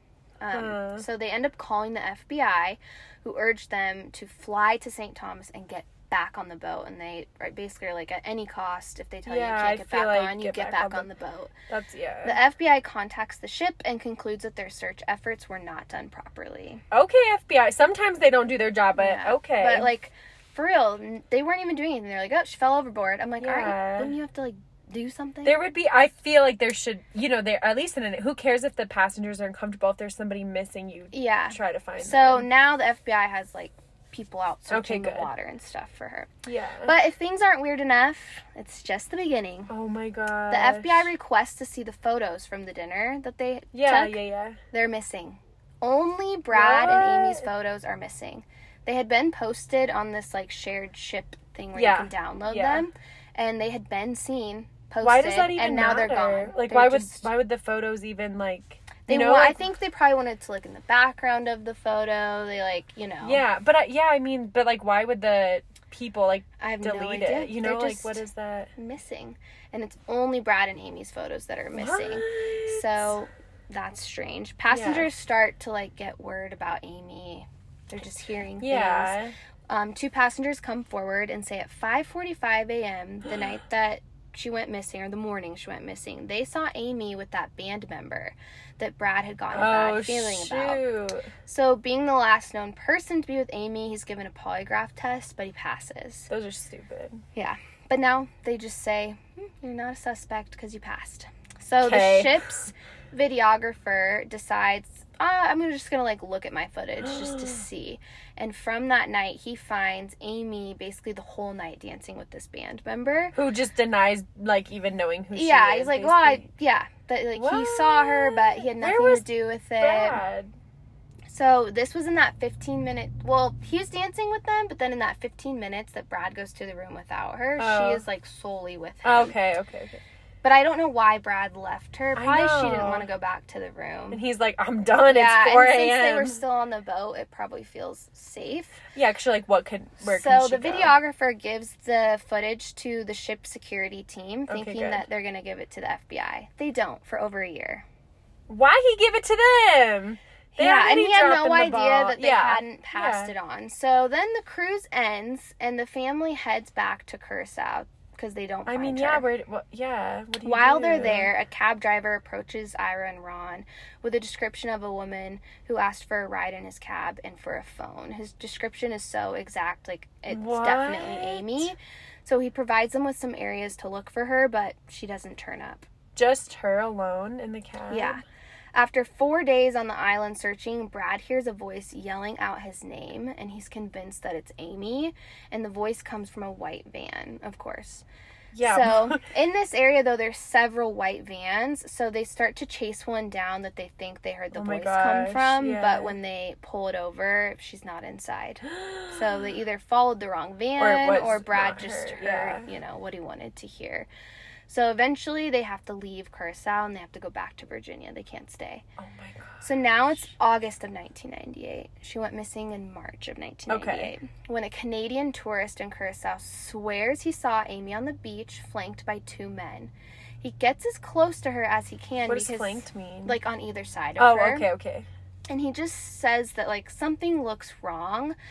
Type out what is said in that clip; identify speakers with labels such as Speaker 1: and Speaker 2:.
Speaker 1: Um,
Speaker 2: Huh.
Speaker 1: So they end up calling the FBI, who urge them to fly to St. Thomas and get back on the boat. And they are basically like at any cost, if they tell
Speaker 2: Yeah,
Speaker 1: you
Speaker 2: I
Speaker 1: you can't get
Speaker 2: feel
Speaker 1: back
Speaker 2: like
Speaker 1: on, you
Speaker 2: get
Speaker 1: get,
Speaker 2: back
Speaker 1: back,
Speaker 2: on
Speaker 1: on, the boat.
Speaker 2: That's yeah.
Speaker 1: The FBI contacts the ship and concludes that their search efforts were not done properly.
Speaker 2: okay, FBI. Sometimes they don't do their job, but
Speaker 1: Yeah.
Speaker 2: okay.
Speaker 1: But like for real, n- they weren't even doing anything. They're like, oh, she fell overboard. I'm like, all
Speaker 2: Yeah.
Speaker 1: right, wouldn't you have to like do something?
Speaker 2: there would be. I feel like there should. You know, there at least in an. Who cares if the passengers are uncomfortable? If there's somebody missing, you
Speaker 1: yeah.
Speaker 2: try to find.
Speaker 1: So
Speaker 2: them.
Speaker 1: now the FBI has like people out searching
Speaker 2: good.
Speaker 1: the water and stuff for her.
Speaker 2: yeah.
Speaker 1: But if things aren't weird enough, it's just the beginning.
Speaker 2: oh my god.
Speaker 1: The FBI requests to see the photos from the dinner that they
Speaker 2: Yeah,
Speaker 1: took.
Speaker 2: yeah, yeah.
Speaker 1: They're missing. Only Brad
Speaker 2: What?
Speaker 1: and Amy's photos are missing. They had been posted on this like shared ship thing where
Speaker 2: Yeah.
Speaker 1: you can download
Speaker 2: Yeah.
Speaker 1: them, and they had been seen posted.
Speaker 2: Why does that even
Speaker 1: And now
Speaker 2: matter?
Speaker 1: they're gone.
Speaker 2: Like,
Speaker 1: They're
Speaker 2: why
Speaker 1: just-
Speaker 2: would why would the photos even like?
Speaker 1: they?
Speaker 2: you know,
Speaker 1: wa- I
Speaker 2: like,
Speaker 1: think they probably wanted to look in the background of the photo. They like you know.
Speaker 2: Yeah, but I, yeah, I mean, but like, why would the people like
Speaker 1: I have
Speaker 2: delete
Speaker 1: no idea.
Speaker 2: it? You know,
Speaker 1: they're
Speaker 2: like,
Speaker 1: just
Speaker 2: what is that?
Speaker 1: missing? And it's only Brad and Amy's photos that are missing.
Speaker 2: What?
Speaker 1: So that's strange. Passengers start to like get word about Amy. They're just hearing things.
Speaker 2: yeah,
Speaker 1: Um, two passengers come forward and say at 5:45 a.m. the night that she went missing, or the morning she went missing, they saw Amy with that band member that Brad had gotten a
Speaker 2: oh
Speaker 1: bad feeling
Speaker 2: shoot,
Speaker 1: about. So, being the last known person to be with Amy, he's given a polygraph test, but he passes.
Speaker 2: those are stupid.
Speaker 1: But now they just say, "Hmm, "You're not a suspect because you passed." So
Speaker 2: Okay.
Speaker 1: the ship's videographer decides, ah, "I'm just gonna like look at my footage just to see." And from that night, he finds Amy basically the whole night dancing with this band member.
Speaker 2: Who just denies like even knowing who? she
Speaker 1: yeah,
Speaker 2: is,
Speaker 1: he's like,
Speaker 2: basically.
Speaker 1: "Well, I, yeah." But like he saw her, but he had
Speaker 2: What? Where
Speaker 1: nothing
Speaker 2: was
Speaker 1: to do with it.
Speaker 2: Bad.
Speaker 1: So this was in that 15 minute. Well, he was dancing with them, but then in that 15 minutes that Brad goes to the room without her,
Speaker 2: Oh.
Speaker 1: she is like solely with him.
Speaker 2: Okay, okay, okay.
Speaker 1: But I don't know why Brad left her.
Speaker 2: I
Speaker 1: Probably she
Speaker 2: know.
Speaker 1: didn't want to go back to the room.
Speaker 2: And he's like, I'm done.
Speaker 1: yeah,
Speaker 2: it's four
Speaker 1: and since they
Speaker 2: a.m.
Speaker 1: were still on the boat, it probably feels safe.
Speaker 2: yeah, actually, like, what could where?
Speaker 1: so
Speaker 2: can she
Speaker 1: the
Speaker 2: go?
Speaker 1: videographer gives the footage to the ship security team,
Speaker 2: Okay,
Speaker 1: thinking
Speaker 2: good.
Speaker 1: that they're going to give it to the FBI. They don't for over a year.
Speaker 2: Why he give it to them? They
Speaker 1: yeah, and
Speaker 2: already
Speaker 1: he had
Speaker 2: dropping
Speaker 1: no
Speaker 2: the
Speaker 1: idea
Speaker 2: ball.
Speaker 1: that they
Speaker 2: Yeah.
Speaker 1: hadn't passed
Speaker 2: Yeah.
Speaker 1: it on. So then the cruise ends, and the family heads back to Curacao because they don't.
Speaker 2: I
Speaker 1: find
Speaker 2: mean,
Speaker 1: her.
Speaker 2: yeah, where? What, yeah. What do you
Speaker 1: While
Speaker 2: do?
Speaker 1: they're there, a cab driver approaches Ira and Ron with a description of a woman who asked for a ride in his cab and for a phone. His description is so exact, like it's
Speaker 2: What?
Speaker 1: definitely Amy. So he provides them with some areas to look for her, but she doesn't turn up.
Speaker 2: just her alone in the cab.
Speaker 1: Yeah. After four days on the island searching, Brad hears a voice yelling out his name, and he's convinced that it's Amy. And the voice comes from a white van, of course.
Speaker 2: Yeah.
Speaker 1: So in this area though, there's several white vans, so they start to chase one down that they think they heard the
Speaker 2: Oh my
Speaker 1: voice
Speaker 2: gosh,
Speaker 1: come from,
Speaker 2: yeah.
Speaker 1: but when they pull it over, she's not inside.
Speaker 2: Oh
Speaker 1: So they either followed the wrong
Speaker 2: it
Speaker 1: van
Speaker 2: was
Speaker 1: or, Brad
Speaker 2: not
Speaker 1: just
Speaker 2: her,
Speaker 1: heard,
Speaker 2: yeah.
Speaker 1: you know, what he wanted to hear. So eventually they have to leave Curacao and they have to go back to Virginia. They can't stay.
Speaker 2: oh my god.
Speaker 1: So now it's August of 1998. She went missing in March of 1998 when a Canadian tourist in Curacao swears he saw Amy on the beach flanked by two men. He gets as close to her as he can
Speaker 2: What does
Speaker 1: because
Speaker 2: flanked mean?
Speaker 1: like on either side of
Speaker 2: oh,
Speaker 1: her.
Speaker 2: okay, okay.
Speaker 1: And he just says that like something looks wrong.